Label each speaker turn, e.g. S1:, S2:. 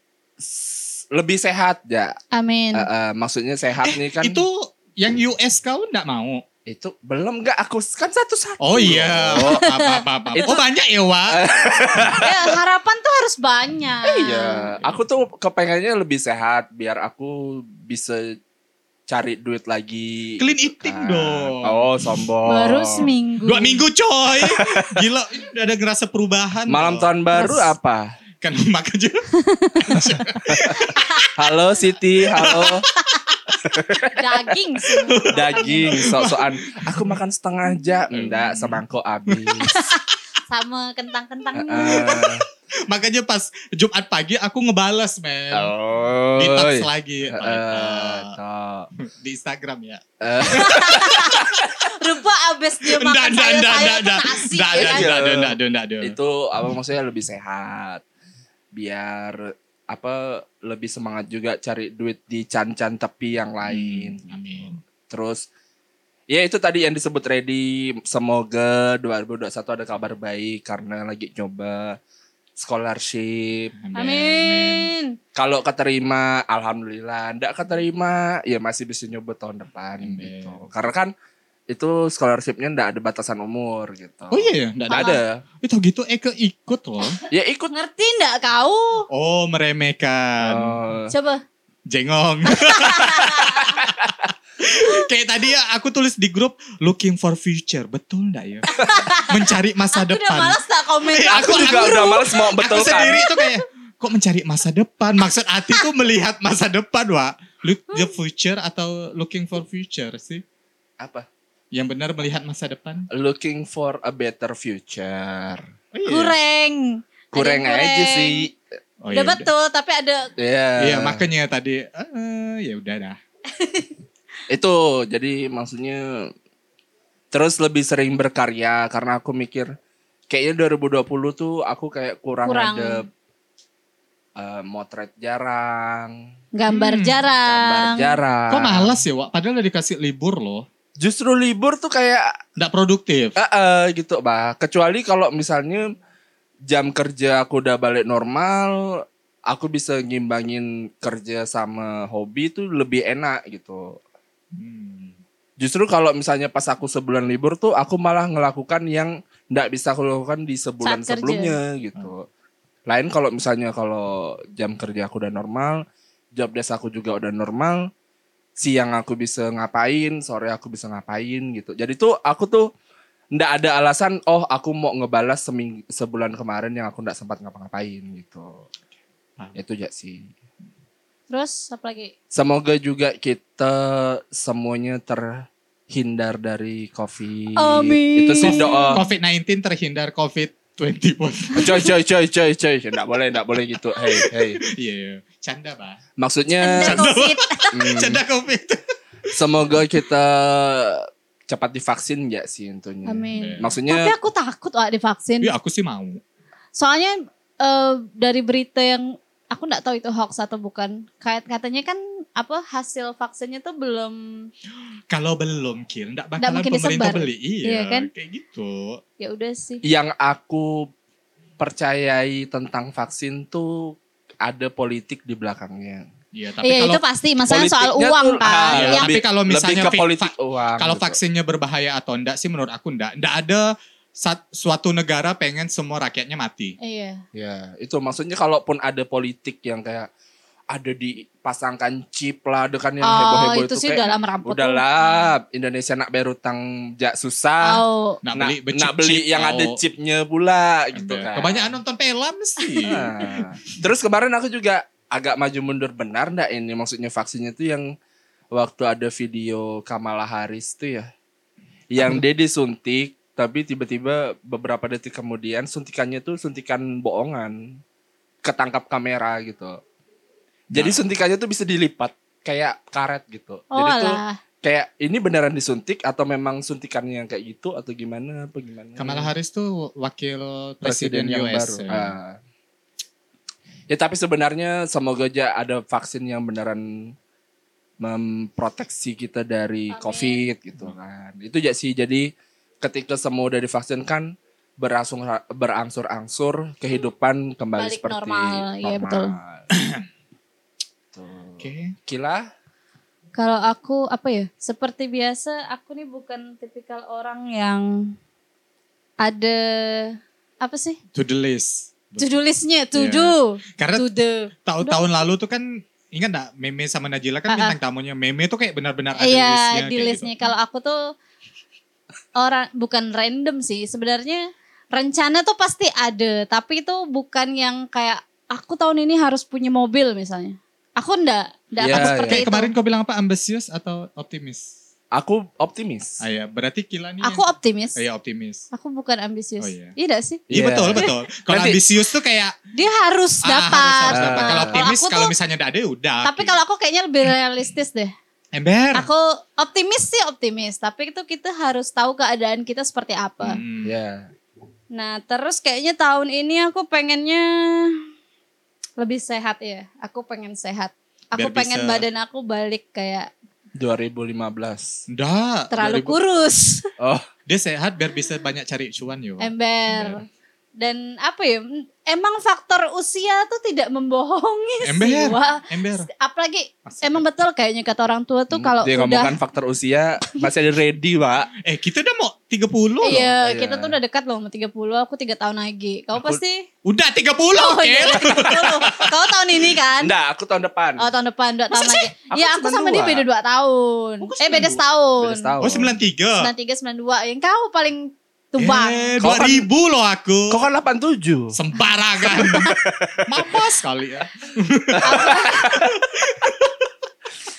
S1: S- lebih sehat ya
S2: Amin.
S1: Eh, eh, maksudnya sehat nih kan
S3: Itu yang US kau ndak mau?
S1: itu belum nggak aku kan satu satu
S3: Oh iya. Oh, apa, apa, apa.
S1: Itu-
S3: oh banyak ya,
S1: Eh.
S3: Wak.
S2: Ya, harapan tuh harus banyak.
S1: iya aku tuh kepengennya lebih sehat biar aku bisa cari duit lagi
S3: Clean
S1: gitu
S3: eating
S1: kan.
S3: dong.
S1: oh sombong
S2: Baru seminggu.
S3: Dua minggu coy. Gila, ini udah ada ngerasa perubahan.
S1: malam
S3: loh.
S1: tahun baru apa
S3: Kan makan aja.
S1: Halo Siti, halo
S2: Daging sih.
S1: daging sok-sokan. Aku makan setengah aja, enggak semangkok habis. Eh,
S2: Sama
S3: Eh,
S2: kentang-kentang.
S1: Heeh.
S3: Makanya pas Jumat pagi aku ngebales, men.
S1: Oh. eh,
S3: Detox lagi. Ah.
S1: Heeh, tok.
S3: Di Instagram ya.
S2: Rupa abis dia Ya, makan
S3: Enggak, enggak,
S2: sayur-sayur
S3: enggak, enggak,
S2: tuh
S3: enggak.
S2: nasi.
S3: Enggak, enggak, enggak,
S2: kan?
S3: enggak, enggak, enggak, enggak, enggak.
S1: Itu apa maksudnya lebih sehat. Biar apa lebih semangat juga cari duit di can-can tepi yang lain.
S3: Amin.
S1: Terus Ya itu tadi yang disebut ready. Semoga 2021 ada kabar baik karena lagi coba scholarship.
S2: Amin.
S1: kalau keterima alhamdulillah ndak keterima ya masih bisa nyoba tahun depan
S3: Amin.
S1: gitu karena kan itu scholarshipnya ndak ada batasan umur gitu
S3: Oh iya, ya? enggak
S1: ndak
S3: ada.
S1: ada
S3: Itu gitu Eke ikut loh.
S1: ya ikut
S2: Ngerti enggak kau?
S3: Oh, meremehkan.
S1: Oh.
S2: Coba.
S3: Jengong. Kayak tadi ya aku tulis di grup looking for future, betul enggak ya? Mencari masa
S2: Aku udah
S3: depan.
S2: malas tak komen.
S3: Eh,
S1: aku
S3: aku-
S1: juga
S3: aku-
S1: udah males mau
S3: aku
S1: betul kan
S3: sendiri tuh kayak kok mencari masa depan? Maksud hati tuh melihat masa depan, Wak. Look the future atau looking for future sih?
S1: apa
S3: Yang benar melihat masa depan.
S1: looking for a better future
S3: Oh, iya.
S2: Kurang.
S1: kurang
S2: Ada yang
S1: aja
S2: kurang.
S1: sih
S3: Oh, iya,
S2: Udah betul, tapi ada
S1: ya
S3: Iya, makanya tadi eh, ya udah dah.
S1: itu jadi maksudnya terus lebih sering berkarya karena aku mikir kayaknya 2020 tuh aku kayak kurang,
S2: Kurang.
S1: ada eh, motret jarang,
S2: gambar
S3: Hmm.
S2: jarang.
S1: gambar jarang.
S3: Kok malas ya, Wak? Padahal udah dikasih libur loh.
S1: Justru libur tuh kayak
S3: Enggak produktif.
S1: eh, eh, gitu bah. Kecuali kalau misalnya jam kerja aku udah balik normal, aku bisa ngimbangin kerja sama hobi tuh lebih enak gitu.
S3: Hmm.
S1: Justru kalau misalnya pas aku sebulan libur tuh aku malah ngelakukan yang nggak bisa aku lakukan di sebulan
S2: Saat kerja.
S1: sebelumnya gitu. Lain kalau misalnya kalau jam kerja aku udah normal, job desk aku juga udah normal, siang aku bisa ngapain, sore aku bisa ngapain gitu. Jadi tuh aku tuh ndak ada alasan oh aku mau ngebalas seming sebulan kemarin yang aku ndak sempat ngapa-ngapain gitu.
S3: Paham.
S1: Itu aja sih.
S2: Terus apa lagi?
S1: Semoga juga kita semuanya terhindar dari COVID.
S2: Amin.
S1: Itu sih
S3: Oh.
S1: doa.
S3: COVID-19 terhindar COVID-20 pun.
S1: Coy, coy, coy, coy, coy. Nggak boleh, nggak boleh gitu. Hey, hey.
S3: Iya, iya. canda bah.
S1: Maksudnya,
S2: Anda covid.
S1: hmm,
S3: Canda COVID.
S1: semoga kita cepat divaksin ya sih intinya.
S2: Amin. Tapi
S1: Maksudnya,
S2: aku takut Wak divaksin.
S3: Iya aku sih mau.
S2: Soalnya eh, dari berita yang aku nggak tahu itu hoax atau bukan. Kayak katanya kan apa hasil vaksinnya tuh belum
S3: Kalau belum kill, enggak bakalan
S2: mungkin
S3: pemerintah
S2: disebar.
S3: beli. Iya,
S2: Iya kan?
S3: kayak gitu.
S2: ya udah sih.
S1: yang aku percayai tentang vaksin tuh ada politik di belakangnya.
S3: Iya, tapi
S2: Iya
S3: kalau
S2: itu pasti masalah soal
S1: Politiknya
S2: uang
S1: tuh, ah,
S2: kan.
S3: Iya,
S2: yang
S3: tapi kalau misalnya
S1: lebih ke
S3: vi-
S1: politik
S3: va-
S1: uang.
S3: kalau
S1: gitu.
S3: vaksinnya berbahaya atau enggak sih menurut aku enggak. Enggak ada sat- suatu negara pengen semua rakyatnya mati.
S2: Iya.
S1: Ya, itu maksudnya kalaupun ada politik yang kayak ada dipasangkan chip lah, ada kan
S2: Oh,
S1: yang
S2: itu,
S1: heboh-heboh itu,
S2: sih
S1: kayak
S2: dalam rampok.
S1: udahlah Indonesia nak berutang jak susah.
S2: Hmm. Oh,
S3: Nak
S1: nak
S3: beli
S1: beli,
S3: becip-cip
S1: beli yang
S3: tau.
S1: ada chipnya pula gitu
S3: Ada.
S1: kan.
S3: Kebanyakan nonton film sih.
S1: Nah, Terus kemarin aku juga agak maju mundur benar ndak ini maksudnya vaksinnya tuh yang waktu ada video Kamala Harris tuh ya. Yang dia disuntik tapi tiba-tiba beberapa detik kemudian suntikannya tuh suntikan bohongan. Ketangkap kamera gitu. Jadi
S3: Nah.
S1: suntikannya tuh bisa dilipat kayak karet gitu.
S2: oh
S1: Jadi tuh
S2: alah.
S1: kayak ini beneran disuntik atau memang suntikannya yang kayak gitu atau gimana apa gimana.
S3: Kamala Harris tuh wakil presiden,
S1: presiden yang
S3: US.
S1: baru.
S3: ya.
S1: Ah. Ya tapi sebenarnya semoga aja ada vaksin yang beneran memproteksi kita dari
S2: Amin.
S1: COVID gitu kan. Itu aja sih. Jadi ketika semua udah divaksin kan berasung berangsur-angsur kehidupan kembali
S2: Balik
S1: seperti
S2: normal. Iya, betul.
S1: Tuh.
S3: Oke.
S1: Kila?
S2: Kalau aku apa ya? Seperti biasa, aku nih bukan tipikal orang yang ada apa sih?
S3: To the list.
S2: To do listnya, to
S3: Iya.
S2: do,
S3: Karena
S2: to the.
S1: Nah.
S3: tahun tahun lalu tuh kan ingat gak Meme sama Najila kan
S2: Ah, ah.
S3: bintang tamunya. Meme tuh kayak benar-benar ada listnya.
S2: Iya, di
S3: kayak
S2: listnya.
S3: gitu.
S2: Kalau aku tuh orang bukan random sih. Sebenarnya rencana tuh pasti ada, tapi itu bukan yang kayak aku tahun ini harus punya mobil misalnya. Aku ndak, ndak
S1: Iya,
S2: akan
S1: iya.
S2: seperti
S3: Kayak
S2: itu.
S3: kemarin kau bilang apa? Ambisius atau optimis?
S1: Aku optimis.
S3: Ah, iya. berarti Kila nih.
S2: Aku optimis.
S3: Iya optimis.
S2: Aku bukan ambisius.
S3: Oh, iya.
S2: Iya ndak sih?
S3: Iya
S1: Iya.
S3: betul betul. Kalau
S1: Nanti-
S3: ambisius tuh kayak
S2: Dia harus
S3: ah,
S2: dapat.
S3: harus- harus dapat.
S2: Nah,
S3: Kalau optimis
S2: aku
S3: kalau
S2: tuh-
S3: misalnya enggak ada ya udah.
S2: tapi kalau aku kayaknya lebih realistis deh.
S3: ember.
S2: Aku optimis sih optimis, tapi itu kita harus tahu keadaan kita seperti apa.
S3: Hmm.
S1: Ya.
S2: Nah, terus kayaknya tahun ini aku pengennya lebih sehat ya. Aku pengen sehat. Aku
S3: Biar
S2: pengen
S3: bisa-
S2: badan aku balik kayak
S1: 2015.
S3: Nggak,
S2: terlalu
S3: 2000.
S2: kurus,
S1: Oh,
S3: Dia sehat biar bisa banyak cari cuan yo.
S2: ember. Dan apa ya? Emang faktor usia tuh tidak membohongi sih.
S3: Ember.
S2: Wak.
S3: Ember.
S2: Apalagi emang betul kayaknya kata orang tua tuh
S3: Hmm,
S2: kalau
S1: dia
S3: kan
S2: udah
S1: ngomongkan faktor usia masih ada ready, Pak.
S3: Eh kita udah mau 30 loh.
S2: Iya,
S1: Iya.
S2: kita tuh udah dekat loh sama 30, aku 3 tahun lagi. Kau
S1: Aku-
S2: pasti
S3: Udah 30
S2: Oh
S3: Kel.
S2: iya, 30. Kau tahun ini kan?
S1: Enggak, aku tahun depan.
S2: Oh tahun depan, 2 tahun lagi.
S1: Aku
S2: Iya, aku sama
S1: 92.
S2: dia beda 2 tahun.
S3: Oh, kau
S2: Eh,
S3: 92.
S2: beda setahun.
S1: Beda setahun.
S3: Oh 93.
S2: 93, 92. Yang kau paling tumbang.
S3: Eh,
S1: Kau kan-
S3: 2000 loh aku.
S1: Kau kan 87.
S3: Sembarangan. Mampus kali ya.